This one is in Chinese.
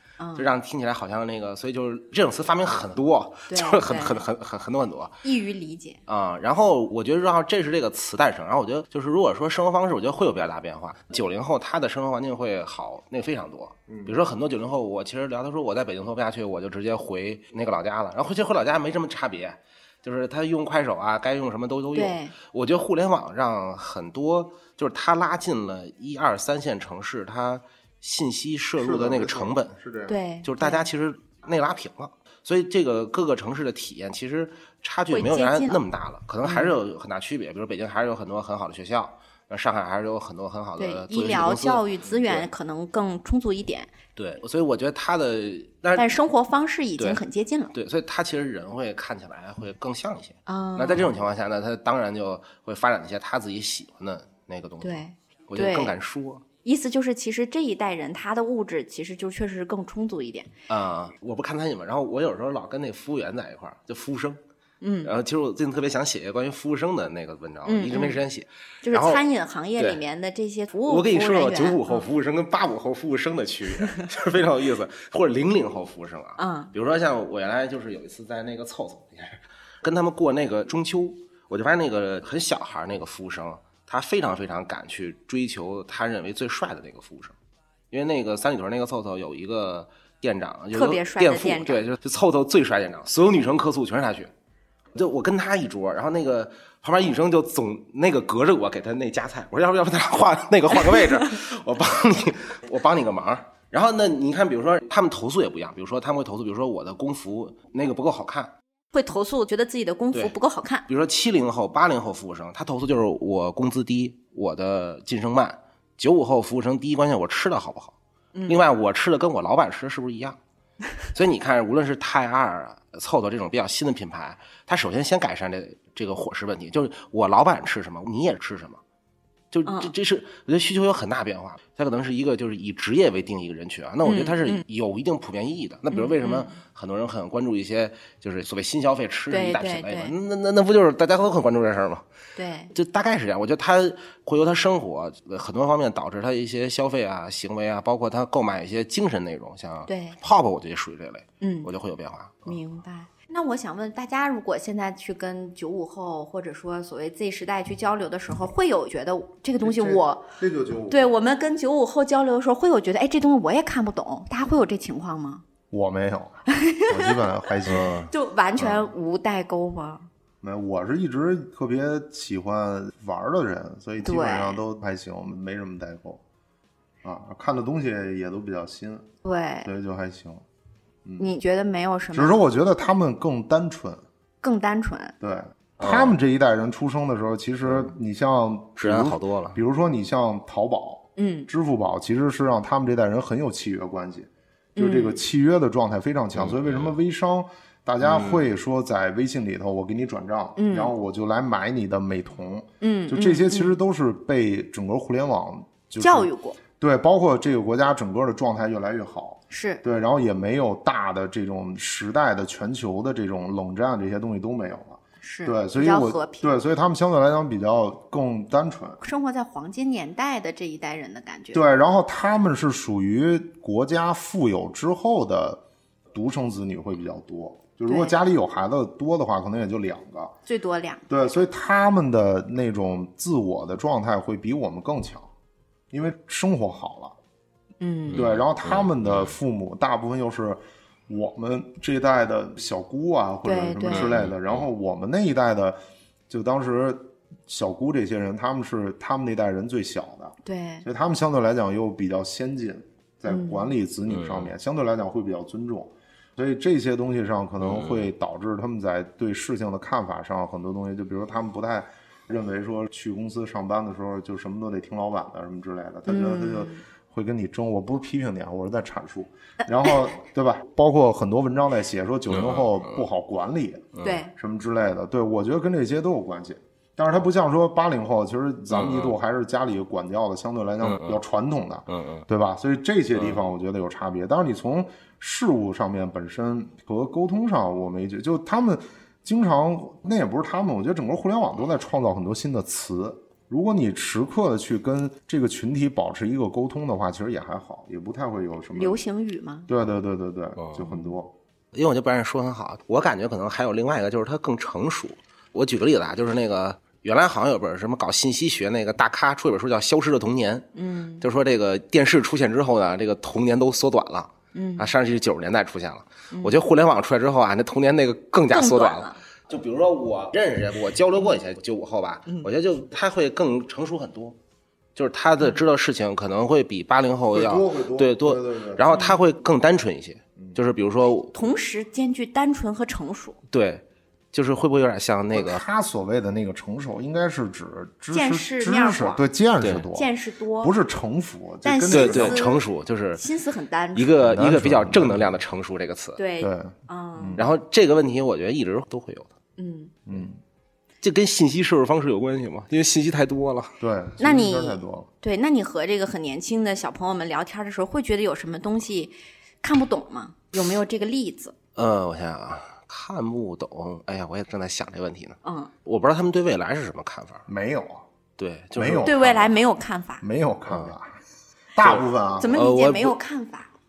嗯就让听起来好像那个，所以就是这种词发明很多，对就是很对很很很很多很多易于理解。啊、然后我觉得让这是这个词诞生，然后我觉得就是如果说生活方式，我觉得会有比较大变化。九零后他的生活环境会好那个非常多，比如说很多九零后，我其实聊他说我在北京做不下去，我就直接回那个老家了，然后回去回老家没什么差别。就是他用快手啊，该用什么都都用对。我觉得互联网让很多，就是它拉近了一二三线城市，它信息摄入的那个成本，是这样。对，就是大家其实内拉平了，所以这个各个城市的体验其实差距没有会接原来近那么大了，可能还是有很大区别。比如北京还是有很多很好的学校，那上海还是有很多很好对的医疗教育。育资源可能更充足一点，对，所以我觉得他的，但但是是生活方式已对经很接近了。对，所以他其实人会看起来会更像一些。啊，那在这种情况下呢，他当然就会发展一些他自己喜欢的那个东西。，对，我觉得对更敢说意思就是其实这一代人他的物质其实就确实更充足一点。啊、我不看餐饮嘛，然后我有时候老跟那服务员在一块儿，就服务生。嗯，然后其实我最近特别想写一个关于服务生的那个文章，嗯一直没时间写。就是然后餐饮行业对里面的这些服务我跟你服务说说人嗯九员五后服务生跟八五后服务生的区别， 就是非常有意思，或者零零后服务生啊，嗯比如说像我原来就是有一次在那个凑凑，也是跟他们过那个中秋，我就发现那个很小孩儿那个服务生，他非常非常敢去追求他认为最帅的那个服务生，因为那个三里屯那个凑凑有一个店长，有一个特别帅的店副店长对，就就凑凑最帅店长，所有女生客诉全是他去。就我跟他一桌，然后那个旁边一女生就总那个隔着我给他那夹菜，我说要不要不咱俩换那个换个位置，我帮你我帮你个忙。然后呢，你看，比如说他们投诉也不一样，比如说他们会投诉，比如说我的工服那个不够好看，会投诉，觉得自己的工服对不够好看。比如说七零后、八零后服务生，他投诉就是我工资低，我的晋升慢；九五后服务生，第一关键我吃的好不好，嗯另外我吃的跟我老板吃的是不是一样？ 所以你看，无论是泰二啊、凑凑这种比较新的品牌，它首先先改善这这个伙食问题，就是我老板吃什么，你也吃什么。就嗯这，这是我觉得需求有很大变化。它可能是一个就是以职业为定义的人群啊，那我觉嗯得它是有一定普遍意义的。那比如为什么很多人很关注一些就是所谓新消费吃对一大对品类嘛？对那那那不就是大家都很关注这事儿吗？对，就大概是这样。我觉得他会由他生活呃很多方面导致他一些消费啊、行为啊，包括他购买一些精神内容，像对 pop，我觉得属于这类，嗯啊我，就会有变化。明白。那我想问大家，如果现在去跟九五后或者说所谓 Z 时代去交流的时候，会有觉得这个东西这我这就就对我们跟九五后交流的时候，会有觉得哎，这东西我也看不懂，大家会有这情况吗？我没有，我基本还行。嗯就完啊全无代沟吗？没有，我是一直特别喜欢玩的人，所以基本上对都还行，没什么代沟。啊，看的东西也都比较新，对，所以就还行。嗯你觉得没有什只是么说，我觉得他们更单纯。更单纯？对他们这一代人出生的时候，其实你像哦嗯治安好多了比如说你像淘宝，嗯，支付宝其实是让他们这代人很有契约关系，就是这个契约的状态非常强。所以为什嗯么微商大家会说在微信里头我给你转账，然后我就来买你的美瞳，嗯就这些其实都是被整个互联网就是教育过对，包括这个国家整个的状态越来越好。是对，然后也没有大的这种时代的全球的这种冷战这些东西都没有了，是，对，嗯所比以较我和平，对，所以他们相对来讲比较更单纯，生活在黄金年代的这一代人的感觉。对，然后他们是属于国家富有之后的独生子女会比较多，就如果对家里有孩子多的话，可能也就两个。最多两个对，所以他们的那种自我的状态会比我们更强，因为生活好了。嗯，对，然后他们的父母大部分又是我们这一代的小姑啊，或者对什么对之类的，然后我们那一代的，就当时小姑这些人，他们是他们那代人最小的。对，所以他们相对来讲又比较先进，在管理子女上面、相对来讲会比较尊重，所以这些东西上可能会导致他们在对事情的看法上很多东西，就比如他们不太认为说去公司上班的时候就什么都得听老板的什么之类的，他觉得他就。会跟你争，我不是批评你啊，我是在阐述，然后对吧？包括很多文章在写说九零后不好管理对，嗯什么之类的，对我觉得跟这些都有关系。但是它不像说八零后，其实嗯咱们一度还是家里管教的相对来讲比较传统的，嗯嗯，对吧？所以这些地方我觉得有差别。但是你从事物上面本身和沟通上，我没觉就他们经常那也不是他们，我觉得整个互联网都在创造很多新的词。如果你时刻的去跟这个群体保持一个沟通的话，其实也还好，也不太会有什么流。行语吗？对对对对对，哦就很多。因为我觉得白人说得很好，我感觉可能还有另外一个，就是他更成熟。我举个例子啊，就是那个原来好像有本什么搞信息学那个大咖出一本书叫《消失的童年》，嗯，就说这个电视出现之后呢，这个童年都缩短了，嗯啊，上世纪九十年代出现了。我觉得互联网出来之后啊，那童年那个更加缩短更短了就比如说我认识人，我交流过一些九五后吧，我觉得就他会更成熟很多，就是他的知道事情可能会比八零后要会多会多对多对对对嗯然后他会更单纯一些，就是比如说同时兼具单纯和成熟，对，就是会不会有点像那个他所谓的那个成熟，应该是指知见识、识知面识广对见识对多，见识多，不是城府，就但跟是那对个对思成熟，就是心思很单纯，一个单一个比纯较正能量的成熟这个词。对，对嗯然后这个问题我觉得一直都会有的，嗯，这跟信息摄入方式有关系吗？因为信息太多了。对，那其实你真太多了。对。那你和这个很年轻的小朋友们聊天的时候，会觉得有什么东西看不懂吗？有没有这个例子？嗯，我想想啊，看不懂。哎呀，我也正在想这问题呢。嗯，我不知道他们对未来是什么看法。没有，啊对，就是、嗯没有对未来没有看法，没有看法，大部分啊怎，么呃理我解也没有看法？